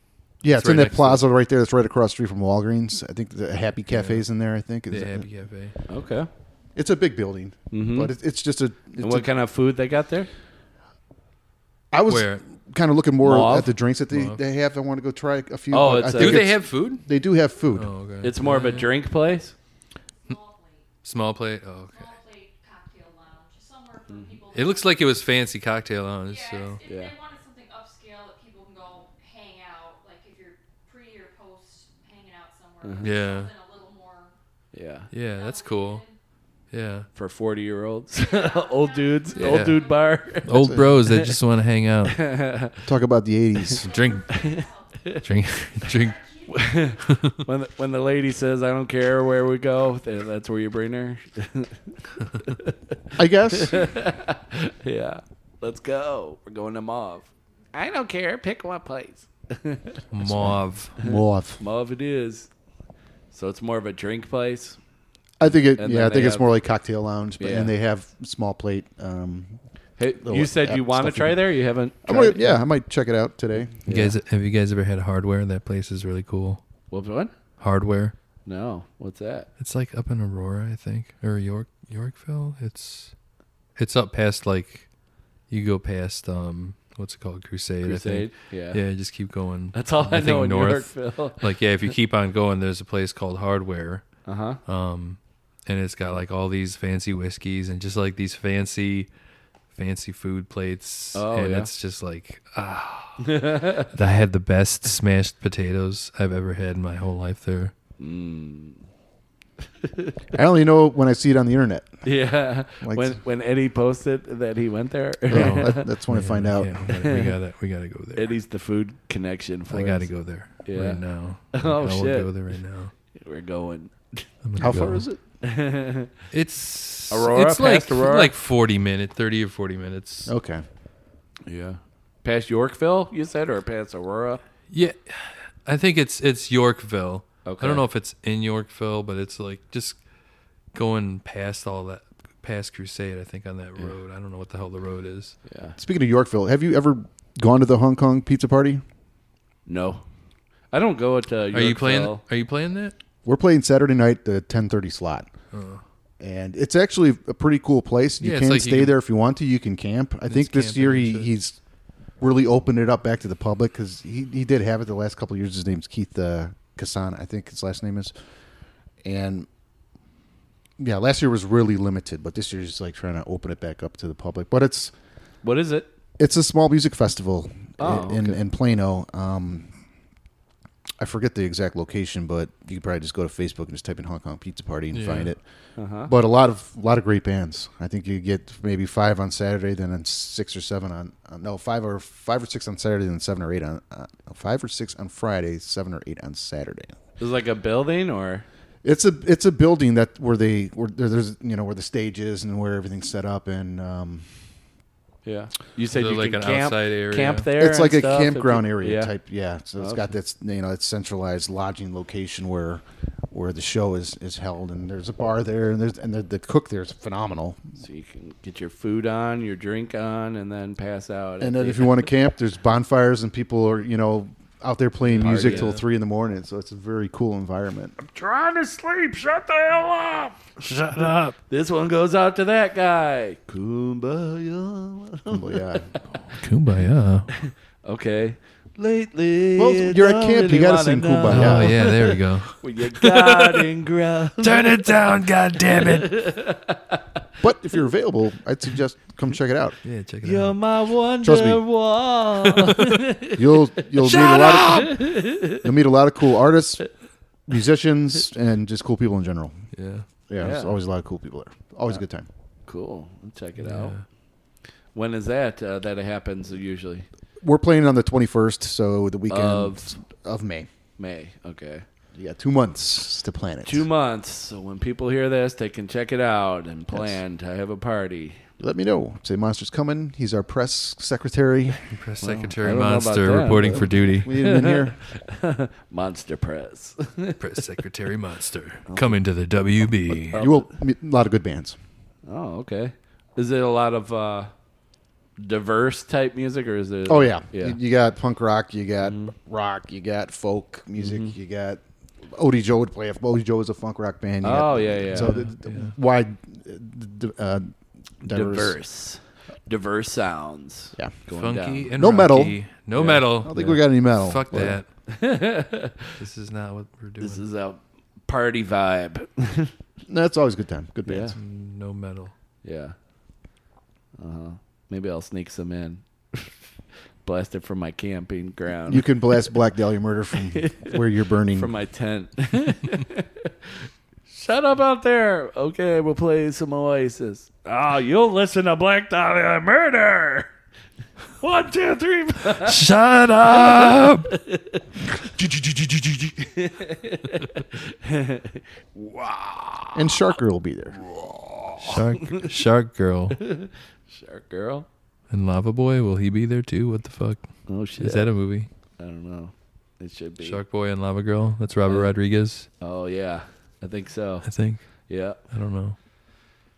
Yeah, It's it's, right in that next to plaza right there. It's right across the street from Walgreens. I think the Happy Cafe's in there. I think The Is it- Happy Cafe. Okay. it's a big building, but it's, it's just a. It's Mm-hmm. And what a- kind of food they got there? I was Where? kind of looking more Mauve? at the drinks that they, Mauve. they have. I want to go try a few. Oh, it's but I a- think Do they it's- have food? They do have food. Oh, okay. It's more of a drink place. Small plate. Oh, okay. small plate cocktail lounge, somewhere for people. Mm-hmm. It looks like it was fancy cocktail lounge. yeah, So if Yeah. they wanted something upscale that people can go hang out, like if you're pre or post hanging out somewhere, Yeah. something a little more. Yeah. yeah, that's cool. Yeah. For 40 year olds, old dudes, Yeah. Oh. old dude bar. Old bros that just want to hang out, Talk about the eighties. drink, drink, drink. when, the, when the lady says, I don't care where we go, then that's where you bring her. I guess. yeah. Let's go. We're going to Mauve. I don't care. Pick one place. Mauve. Mauve. Mauve it is. So it's more of a drink place. I think it. And yeah, then I think they it's have- more like cocktail lounge, but Yeah. and they have small plate. Um, Hey, Little you said app you want to stuff you try can- there. You haven't. I tried might, it yet? yeah, I might check it out today. You guys, have you guys ever had hardware? That place is really cool. What? What? Hardware. No. What's that? It's like up in Aurora, I think, or York Yorkville. It's it's up past like you go past um what's it called Crusade? Crusade. I Yeah. think. Yeah, just keep going. That's all I, I think know in north. Yorkville. like yeah, if you keep on going, there's a place called Hardware, Uh huh. um, and it's got like all these fancy whiskeys and just like these fancy fancy food plates Oh, and yeah. it's just like ah i had the best smashed potatoes i've ever had in my whole life there I only know when I see it on the internet. Yeah. Like- when when Eddie posted that he went there, Yeah, that- that's when I find out. Yeah, we gotta we gotta go there Eddie's the food connection for I gotta us. go there Yeah. right now. Oh, I will shit. go there right now. We're going. I'm gonna How go. far is it? It's Aurora, It's like past Aurora? like forty minutes, thirty or forty minutes. Okay. Yeah. Past Yorkville, you said, or past Aurora? Yeah, I think it's it's Yorkville. Okay. I don't know if it's in Yorkville, but it's like just going past all that, past Crusade. I think on that road. I don't know what the hell the road is. Yeah. Speaking of Yorkville, have you ever gone to the Hong Kong pizza party? No. I don't go to Yorkville. Are you playing? Are you playing that? We're playing Saturday night the 10:30 slot. And it's actually a pretty cool place. You Uh-huh. Yeah, it's can like you stay can- there if you want to. You can camp. I think this camping year and he, shit. he's really opened it up back to the public because he, he did have it the last couple of years. His name's Keith uh, Kassan, I think his last name is. And yeah, last year was really limited, but this year he's like trying to open it back up to the public. But it's What is it? it's a small music festival Oh, in, in, okay. Plano. Um, I forget the exact location, but you could probably just go to Facebook and just type in Hong Kong Pizza Party and Yeah. find it. Uh-huh. But a lot of a lot of great bands. I think you get maybe five on Saturday, then on six or seven on uh, no five or five or six on Saturday, then seven or eight on uh, five or six on Friday, seven or eight on Saturday. Is it like a building or? It's a it's a building that where they where there- there's you know where the stage is and where everything's set up and um, Yeah. You said Is it you like can an camp, outside area? camp there. It's and like a stuff if you- campground area yeah. type. Yeah. So it's Okay. got this, you know, it's centralized lodging location where where the show is is held, and there's a bar there, and there's and the, the cook there is phenomenal. So you can get your food on, your drink on, and then pass out. And then if you want to camp, there's bonfires, and people are you know out there playing music till Yeah. three in the morning. So it's a very cool environment. Trying to sleep. Shut the hell up. Shut up. this one goes out to that guy. Kumbaya. But yeah. Kumbaya. Okay. Lately, Well, I you're at don't camp, you really gotta wanna sing know Kumbaya. Oh yeah, there we go. What you got in ground? Turn it down, god damn it. But if you're available, I'd suggest come check it out. Yeah, check it You're out. my Trust me. wonder wall. You'll you'll meet a lot. Of, you'll meet a lot of cool artists, musicians, and just cool people in general. Yeah. Yeah, there's Yeah. always a lot of cool people there. Always a good time. cool. I'll Check it out. yeah. When is that uh, that it happens usually? We're playing on the 21st, so the weekend Of- of, May. May. Okay. You got two months to plan it. Two months. So when people hear this, they can check it out and plan to have a party. Let me know. Say Monster's coming. He's our press secretary. Press I Secretary don't know about Monster that, reporting but- for duty. We need him in here. Monster Press. Press Secretary Monster coming to the WB. You will meet a lot of good bands. oh, okay. Is it a lot of uh, diverse type music or is it? Oh yeah, Yeah. Mm-hmm. You, you got punk rock, you got rock, you got folk music, you got Odie Joe would play. If Odie Joe was a funk rock band. you Oh got- yeah, yeah. So the, the wide, uh, d- uh, diverse. diverse, diverse sounds. Yeah. Going Funky down. and No metal. rocky. No metal. I don't think we got any metal. Fuck but- that. this is not what we're doing. This is a party vibe. No, it's always a good time. Good Yeah. bands. no metal. yeah. Uh huh. Maybe I'll sneak some in. Blast it from my camping ground. You can blast Black Dahlia Murder from where you're burning. from my tent. Shut up out there. Okay, we'll play some Oasis. Oh, you'll listen to Black Dahlia Murder. One, two, three. Shut up! and Shark Girl will be there. Shark, Shark Girl Shark Girl. and Lava Boy. Will he be there too? What the fuck? Oh shit. Is that a movie? I don't know. It should be. Shark Boy and Lava Girl. That's Robert Rodriguez, Oh yeah. I think so. I think. Yeah. I don't know.